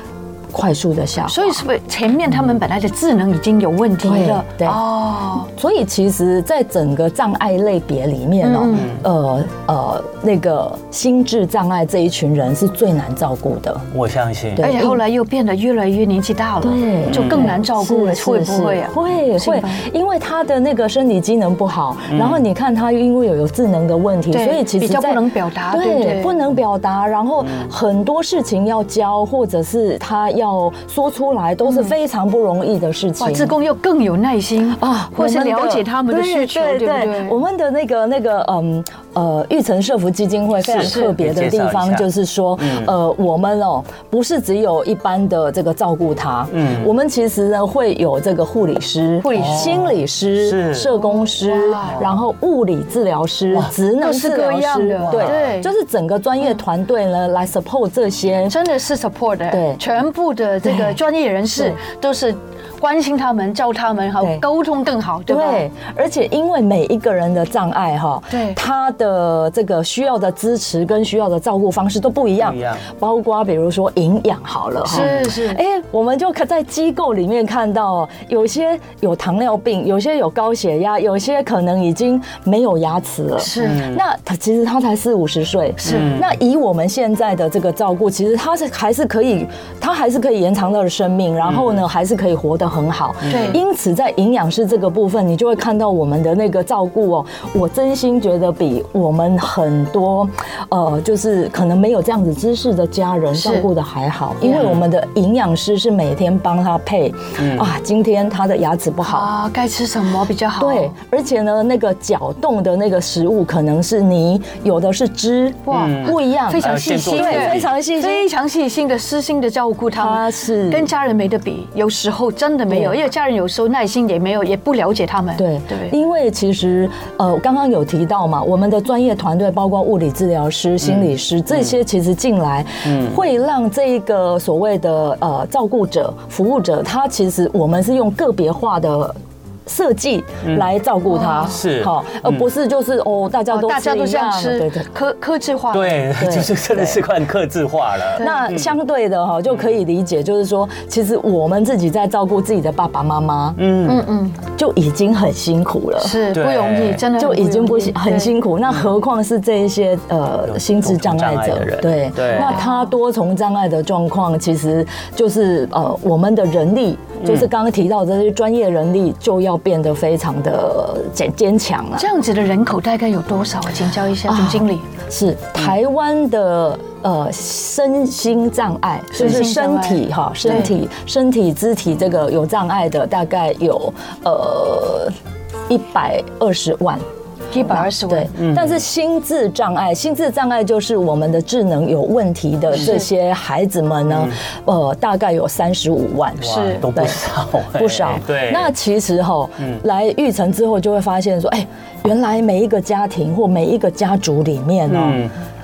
快速的下滑，所以是不是前面他们本来的智能已经有问题了？对对哦，所以其实，在整个障碍类别里面嗯哦，呃呃，那个心智障碍这一群人是最难照顾的。我相信。对而且后来又变得越来越年纪大了对，就更难照顾了，是会不会啊？是会是会吧，因为他的那个身体机能不好，然后你看他又因为有有智能的问题，对所以其实比较在不能表达对不对，对不能表达，然后很多事情要教，或者是他要说出来，都是非常不容易的事情。嗯哇，志工又更有耐心啊，或是我们的了解他们的需求，对对不对？我们的那个那个嗯呃，育成社福基金会非常是特别的地可以介绍一下方就是说，嗯呃，我们哦不是只有一般的这个照顾他，嗯，我们其实呢会有这个护理师、护理师心理是师、社工师哇，然后物理治疗师、职能各式治各疗样师的，对对，就是整个专业团队呢来 support 这些真的是 support 的，对全部的这个对专业人士对都是关心他们，教他们，好对沟通更好，对吧？对，而且因为每一个人的障碍哈，对他的这个需要的支持跟需要的照顾方式都不一样，不一样包括比如说营养好了哈。是是，哎、我们就看在机构里面看到，有些有糖尿病，有些有高血压，有些可能已经没有牙齿了。是嗯那他其实他才四五十岁，嗯嗯是那以我们现在的这个照顾，其实他是还是可以，他还是可以延长他的生命，然后呢，还是可以活得很好。嗯嗯对因此在营养师这个部分，你就会看到我们的那个照顾哦，我真心觉得比我们很多，呃，就是可能没有这样子知识的家人是嗯照顾的还好，因为我们的营养师是每天帮他配，啊，今天他的牙齿不好，啊，该吃什么比较好？对，而且呢，那个搅动的那个食物可能是泥，有的是汁，嗯哇哇，不一样，非常呃细先做心处耶，理对，非常细非心。常细心的、私心的照顾他们，他是跟家人没得比，有时候真的没有，对因为家人有时候耐心也没有，也不了解他们。对对，因为其实呃，刚刚有提到嘛，我们的专业团队包括物理治疗师、心理师这些，其实进来会让这一个所谓的呃照顾者、服务者，他其实我们是用个别化的。设计来照顾他，是好，而不嗯是就是哦，大家哦都大家都一这样样吃对对，，科科制化。对，对就是真的是看克制化了。那相对的哈、就可以理解，就是说，其实我们自己在照顾自己的爸爸妈妈，嗯嗯，就已经很辛苦了。是不对容易，真的就已经不辛很苦。辛苦，那何况是这一些有呃心智障碍多重障碍的者人，对对那他多重障碍的状况，其实就是呃我们的人力就是刚刚提到的这些专业人力就要变得非常的坚坚强啊了。这样子的人口大概有多少啊？请教一下总经理。是台湾的呃身心障碍，就是身体哈，身体身体肢体这个有障碍的大概有呃一百二十万。一百二十万对，，嗯但是心智障碍，心智障碍就是我们的智能有问题的这些孩子们呢，呃，大概有三十五万，是嗯哇都不对少、哎不少。对，嗯那其实哈，来育成之后就会发现说，哎，原来每一个家庭或每一个家族里面哦，嗯，